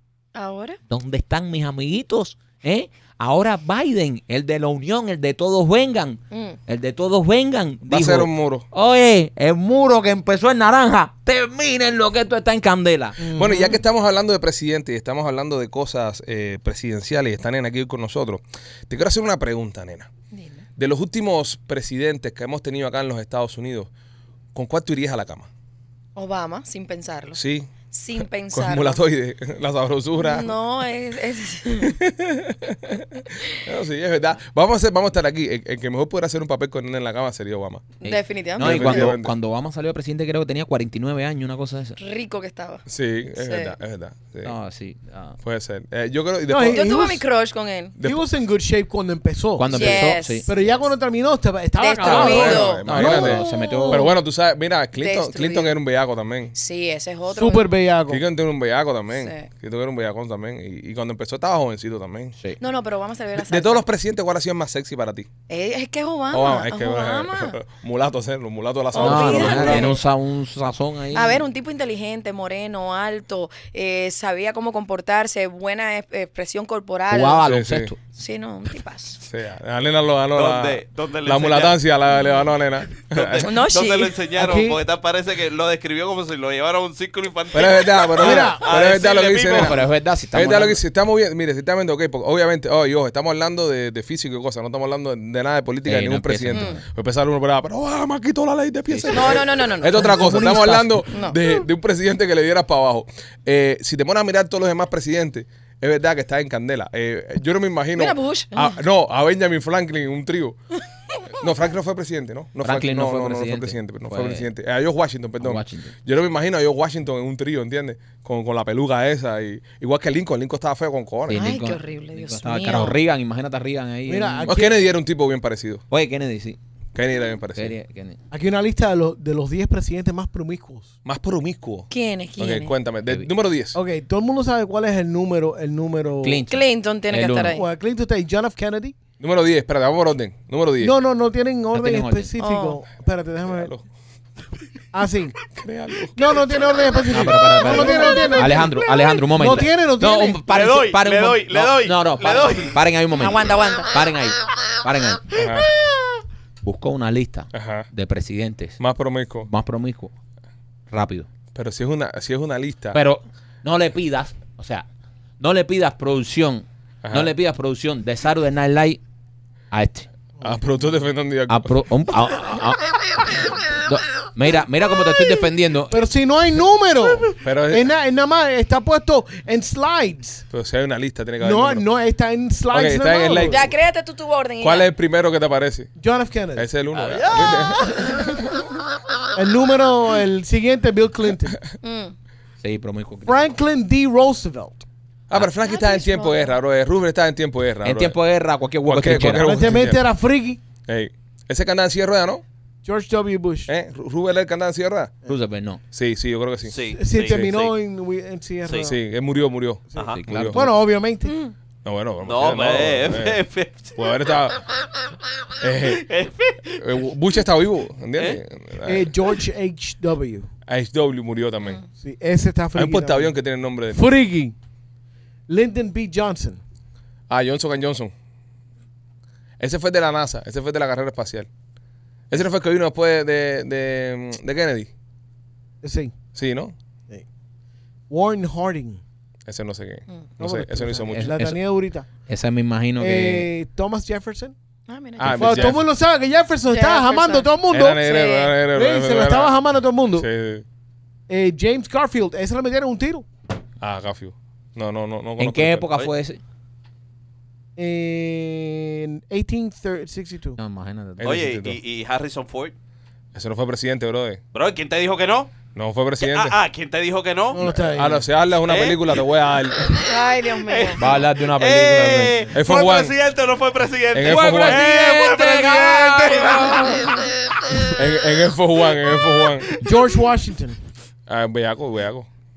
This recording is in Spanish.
Ahora. ¿Dónde están mis amiguitos? ¿Eh? Ahora Biden, el de la unión, el de todos vengan, Mm. el de todos vengan. va a dijo, ser un muro. Oye, el muro que empezó en naranja, terminen lo que esto está en candela. Bueno, ya que estamos hablando de presidente y estamos hablando de cosas eh, presidenciales y está nena aquí con nosotros, te quiero hacer una pregunta, nena. Dime. De los últimos presidentes que hemos tenido acá en los Estados Unidos, ¿con cuál tú irías a la cama? Obama, sin pensarlo. Sí, Sin con pensarlo. mulatoide, la sabrosura. No, es, es- No, sí, es verdad. Vamos a, hacer- vamos a estar aquí. El, el que mejor pudiera hacer un papel con nena en la cama sería Obama. Eh, Definitivamente. No, y cuando, Definitivamente. cuando Obama salió de presidente, creo que tenía 49 años, una cosa de esa. rico que estaba. Sí, es Sí. verdad, es verdad. sí. No, sí. ah. Puede ser. Eh, yo creo. y No, después- Yo y- tuve y- mi crush con él. de- He was in good shape cuando empezó. Cuando Yes. empezó, sí. Pero ya cuando terminó estaba, estaba Destruido. acabado. Ah, bueno, No, no, imagínate. no, se metió. Pero bueno, tú sabes, mira, Clinton, Destruido. Clinton era un bellaco también. Sí, ese es otro. Súper bellaco. Clinton era un bellaco también. Sí. Clinton era un bellacón también. Y, y cuando empezó estaba jovencito también. Sí. No, no, pero Obama se le ve la De, salsa. de todos los presidentes, ¿cuál ha sido el más sexy para ti? Eh, Es, que es Ah, Obama. Obama, es es que Obama. mulato, ¿sí? los mulatos de la No, No, no, sabana. no, Olvídate. tiene un, sa- un sazón ahí. A ver, un tipo inteligente, moreno, alto, eh, sabía cómo comportarse, buena ex- expresión corporal. jugaba Sí, baloncesto. sí. Sí, no, un tipazo. Sí, a la nena lo ganó ¿Dónde? la, ¿Dónde le la enseñaron? mulatancia, la, le ganó a la nena. ¿Dónde, No, dónde sí. lo enseñaron? Aquí- Porque tal parece que lo describió como si lo llevara a un círculo infantil. Pero es verdad, pero mira, a pero es verdad lo que decirle, dice Pipo, nena. Pero es verdad, si Ahí estamos está lo hablando- que dice, estamos bien, mire, si está viendo, ok, porque obviamente, oye, ojo, estamos hablando de, de físico y cosas, no estamos hablando de, de nada de política Sí, de no ningún empieza. presidente. Va a empezar uno por ahí, pero "Ah, Obama quitó la ley de pies. Sí, sí. Mm. No, no, no, no, no, no. Es otra cosa, estamos hablando No. de, de un presidente que le diera para abajo. Eh, si te pones a mirar todos los demás presidentes, es verdad que está en candela. Eh, yo no me imagino. Mira, Bush. a- no, a Benjamin Franklin, un trío. No, Franklin no fue presidente, ¿no? no Franklin no fue no fue presidente. presidente. No fue, Fue- presidente. Eh, a George Washington, perdón. Washington. Yo no me imagino a George Washington en un trío, ¿entiendes? Con, con la peluca esa. Y, igual que Lincoln. Lincoln estaba feo con Sí, cojones. Ay, Lincoln- qué horrible, Dios estaba mío. Carlos Reagan, imagínate a Reagan ahí. Mira, en- aquí- O Kennedy era un tipo bien parecido. Oye, Kennedy, sí. Kennedy era bien parecido. Kennedy- Kennedy. Aquí hay una lista de, los de los 10 presidentes más promiscuos. Más promiscuo. ¿Quiénes? ¿Quiénes? Ok, cuéntame. Del Kennedy. número 10. Ok, todo el mundo sabe cuál es el número. El número. Clinton. Clinton tiene El que estar uno. ahí. Bueno, Clinton está ahí. John F. Kennedy. Número 10. Espérate, vamos por orden. Número 10. No, no, no tienen orden tienen orden. específico. Oh. Espérate, déjame ver. Créalo, Ah, sí. créalo. No, no tiene orden específico. No, pero, Ah, pero, pero, no tiene, no tiene. Alejandro, Alejandro, un momento. No tiene, no No, tiene. un- paren, Le doy, paren un le mom- doy, le no, doy, No, no, le paren, doy. paren ahí un momento. Aguanta, aguanta. Paren ahí, paren ahí. Ajá, Buscó una lista ajá. de presidentes Más promiscuo. más promiscuos. Rápido. Pero si es una, si es una lista. Pero no le pidas, o sea, no le pidas producción, Ajá. no le pidas producción de Saturday Night Live a este. a productos de Fernando Díaz. A pro- un- a- a- a- No, mira, mira cómo te estoy defendiendo. Pero si no hay número. Pero es- es na- es nada más está puesto en slides. Pero si hay una lista, tiene que haber. No, número. no, está en slides. Ok, está en nada más. slide. Ya, créate tú tu orden. y ¿Cuál ya. es el primero que te aparece? John F. Kennedy. Ese es el uno. Ah, El número, el siguiente, Bill Clinton. Mm. Sí, promiscuo. Franklin D. Roosevelt. Ah, pero Frankie estaba en tiempo de guerra, bro. Rubén estaba en tiempo de guerra. En bro. tiempo de guerra, cualquier huevo Cualquier- es trinchera. cualquier Aparentemente era friki. Ey. Ese que andaba en silla de ruedas, ¿no? George W. Bush. ¿Eh? Ru- ¿Rubén era el que andaba en silla de ruedas? Roosevelt, no. Sí, sí, yo creo que sí. Sí, Sí, Sí, sí, terminó sí. en, en Sierra. Sí, Mm. sí él murió, murió. Ajá. Sí, claro. Bueno, obviamente. No, bueno, vamos a No, hacer, eh. pues, Puede haber estado. Eh, eh, Bush está vivo, ¿entiendes? Eh, George H.W. Ice W murió también. Sí, ese está friki. Hay un portaavión también. que tiene el nombre de. Friki. Lyndon B. Johnson. Ah, Johnson and Johnson. Ese fue de la NASA, ese fue de la carrera espacial. Ese no fue el que vino después de, de, de Kennedy. Sí. Sí, ¿no? Warren Harding. Ese no sé qué. Mm. No, No sé, pero- ese no hizo mucho. La Eso- tenía ahorita. Ese me imagino que. Eh, Thomas Jefferson. Ah, mira. Ah, Bueno, Jefferson. todo el mundo sabe que Jefferson, estaba Jefferson. jamando a todo el mundo. Era negrero, Sí. era negrero, Sí, era se lo negrero. estaba jamando a todo el mundo. Sí, sí. Eh, James Garfield, ese le metieron un tiro. Ah, Gafio. No, no, no. no ¿En conozco qué el- época Oye. fue ese? En 1862. No, imagínate. Eh, Oye, necesito. y, y Harrison Ford. Ese no fue presidente, brother. Bro, ¿quién te dijo que no? No fue presidente. Ah, ah, ¿quién te dijo que no? No, no está ahí. Ah, no, si hablas una ¿Eh? película, te voy a dar. Ay, Dios mío. Va a hablar de una ¡Eh! F1. ¿Fue presidente o no fue presidente? En F1. ¡Fue presidente! En, en Info Juan, en Info Juan. George Washington. Ah, bellaco, bellaco.